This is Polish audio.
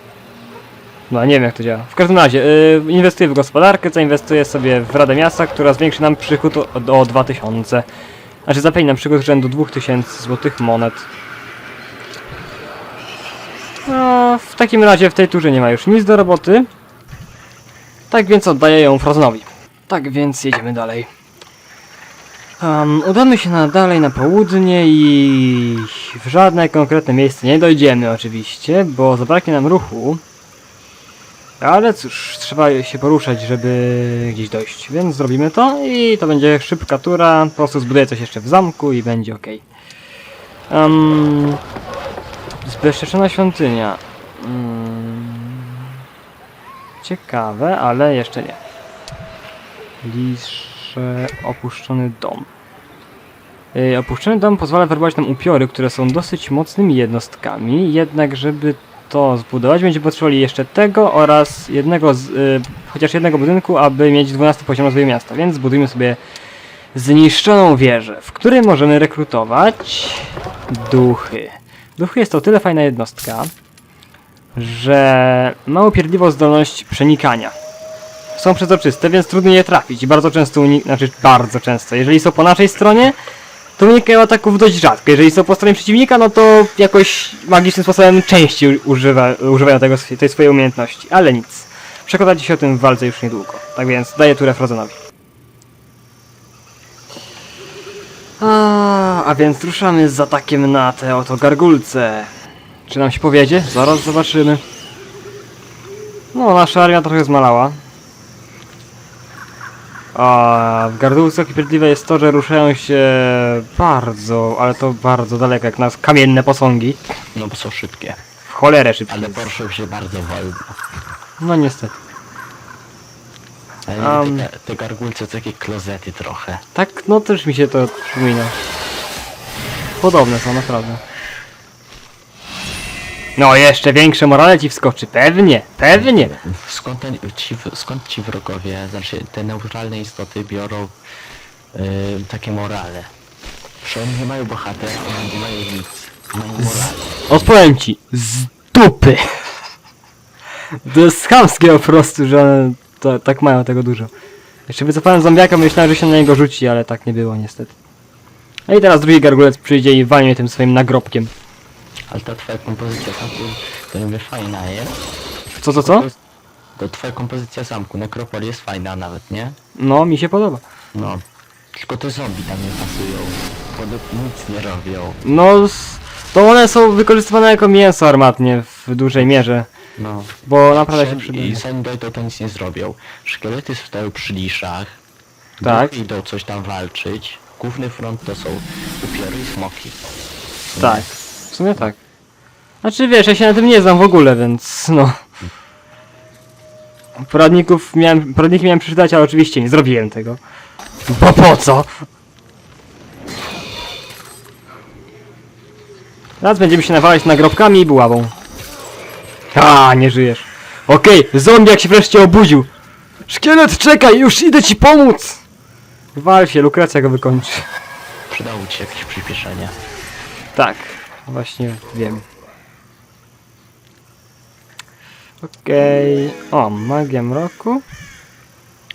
No, nie wiem jak to działa. W każdym razie, yy, inwestuję w gospodarkę, zainwestuję sobie w Radę Miasta, która zwiększy nam przychód o, o 2000. Znaczy zapewni nam przychód rzędu 2000 złotych monet. No, w takim razie w tej turze nie ma już nic do roboty. Tak więc oddaję ją Frozonowi. Tak więc jedziemy dalej. Um, udamy się na dalej na południe i w żadne konkretne miejsce nie dojdziemy oczywiście, bo zabraknie nam ruchu. Ale cóż, trzeba się poruszać, żeby gdzieś dojść, więc zrobimy to i to będzie szybka tura, po prostu zbuduję coś jeszcze w zamku i będzie ok. Um, zbezczeczona świątynia. Mm, ciekawe, ale jeszcze nie. Lisze opuszczony dom. Opuszczony dom pozwala werbować nam upiory, które są dosyć mocnymi jednostkami, jednak żeby to zbudować będziemy potrzebowali jeszcze tego oraz jednego z, yy, chociaż jednego budynku, aby mieć 12 poziom rozwoju miasta, więc zbudujmy sobie zniszczoną wieżę, w której możemy rekrutować duchy. Duchy jest to tyle fajna jednostka, że ma upierdliwą zdolność przenikania są przezroczyste, więc trudno je trafić. Bardzo często znaczy bardzo często. Jeżeli są po naszej stronie, to unikają ataków dość rzadko. Jeżeli są po stronie przeciwnika, no to jakoś magicznym sposobem częściej używa... używają tego, tej swojej umiejętności. Ale nic. Przekonacie się o tym w walce już niedługo. Tak więc daję turę Frozonowi. A, a więc ruszamy z atakiem na te oto gargulce. Czy nam się powiedzie? Zaraz zobaczymy. No, nasza armia trochę zmalała. A w gardłówce kibierliwe jest to, że ruszają się bardzo, ale to bardzo daleko, jak nas kamienne posągi. No bo są szybkie. W cholerę szybkie. Ale poruszą się bardzo wolno. No niestety. Ale Um. te, te gargulce to takie klozety trochę. Tak, no też mi się to przypomina. Podobne są, naprawdę. No, jeszcze większe morale ci wskoczy, pewnie, pewnie. Skąd, ten, ci, skąd ci wrogowie, znaczy te neutralne istoty biorą y, takie morale? Że oni nie mają bohatera, oni nie mają nic. Mają morale. Odpowiem ci, z dupy. To jest chamskie po prostu, że one to, tak mają tego dużo. Jeszcze wycofałem zombiaka, myślałem, że się na niego rzuci, ale tak nie było niestety. No i teraz drugi gargulec przyjdzie i walnie tym swoim nagrobkiem. Ale ta twoja kompozycja zamku to niby fajna jest. Co, co, co? To twoja kompozycja zamku, nekropol jest fajna nawet, nie? No, mi się podoba. No. Tylko te zombie tam nie pasują. One nic nie robią. No, s- to one są wykorzystywane jako mięso armatnie w dużej mierze. No. Bo naprawdę się przydaje. I zanim dojdą to nic nie zrobią. Szkielety stoją przy liszach. Tak. duchy Idą coś tam walczyć. Główny front to są upiory i smoki. Tak. W sumie tak. Znaczy wiesz, ja się na tym nie znam w ogóle, więc no. Poradników miałem, poradniki miałem przeczytać, ale oczywiście nie zrobiłem tego. Bo po co? Teraz będziemy się nawalać nagrobkami i buławą. A, nie żyjesz. Okej, zombiak się wreszcie obudził. Szkielet, czekaj, już idę ci pomóc! Wal się, Lukrecja go wykończy. Przydało ci się jakieś przyspieszenie. Tak, właśnie wiem. Okej. O, magia mroku.